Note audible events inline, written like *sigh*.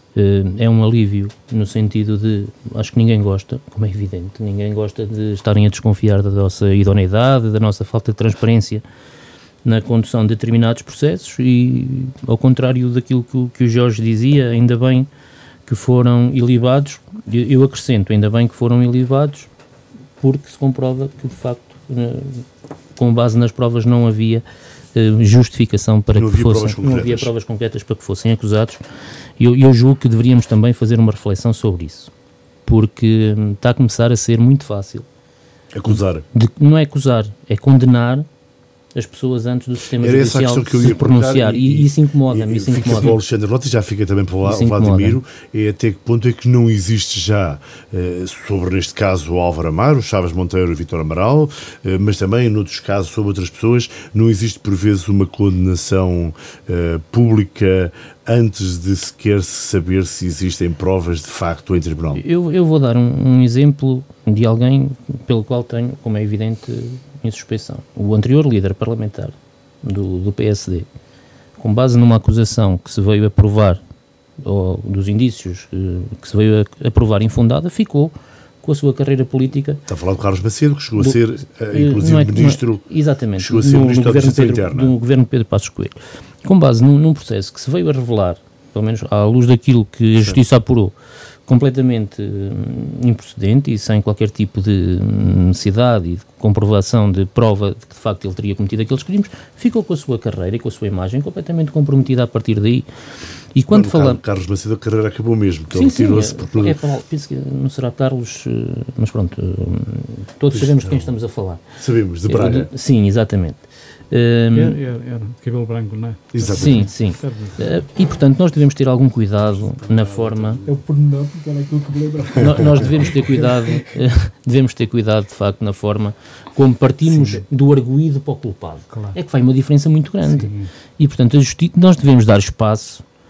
é um alívio no sentido de, acho que ninguém gosta, como é evidente, ninguém gosta de estarem a desconfiar da nossa idoneidade, da nossa falta de transparência na condução de determinados processos e, ao contrário daquilo que, que o Jorge dizia, ainda bem que foram ilibados, eu acrescento, ainda bem que foram ilibados, porque se comprova que, de facto, com base nas provas não havia eh, justificação para não que fossem, não havia provas concretas para que fossem acusados. E eu, eu julgo que deveríamos também fazer uma reflexão sobre isso, porque hum, está a começar a ser muito fácil. Acusar. De, não é acusar, é condenar as pessoas antes do sistema Era judicial que eu ia pronunciar. E, e, isso incomoda-me. Isso incomoda para o Alexandre Lota já fica também para o Vladimiro. É até que ponto é que não existe já, eh, sobre neste caso o Álvaro Amaro, Chaves Monteiro e Vitor Amaral, eh, mas também noutros casos sobre outras pessoas, não existe por vezes uma condenação eh, pública antes de sequer saber se existem provas de facto em tribunal? Eu, eu vou dar um, um exemplo de alguém pelo qual tenho, como é evidente, em suspeição. O anterior líder parlamentar do, do PSD, com base numa acusação que se veio a provar, ou dos indícios que, que se veio a, a provar infundada, ficou com a sua carreira política. Está a falar do Carlos Macedo, que chegou do, a ser, uh, inclusive, é, ministro. É, exatamente. Chegou a ser no, ministro no governo, Pedro, interna. no governo Pedro Passos Coelho. Com base num, num, processo que se veio a revelar, pelo menos à luz daquilo que a Justiça apurou, completamente hum, improcedente e sem qualquer tipo de necessidade e de comprovação de prova de que de facto ele teria cometido aqueles crimes, ficou com a sua carreira e com a sua imagem completamente comprometida a partir daí. E quando falamos. Carlos Macedo, a carreira acabou mesmo, que sim, ele tirou-se é, por. É, é, penso que não será Carlos, eh, mas pronto, eh, todos sabemos de quem estamos a falar. Sabemos, de Braga. sim, exatamente. Um, era, era, cabelo branco, não é? Exatamente. Sim, sim. Uh, e portanto nós devemos ter algum cuidado na forma. É o pormenor, porque era aquilo que me lembrava. Nós devemos ter cuidado, uh, *laughs* devemos ter cuidado de facto na forma como partimos sim. do arguído para o culpado. Claro. É que faz uma diferença muito grande. Sim. E portanto nós devemos dar espaço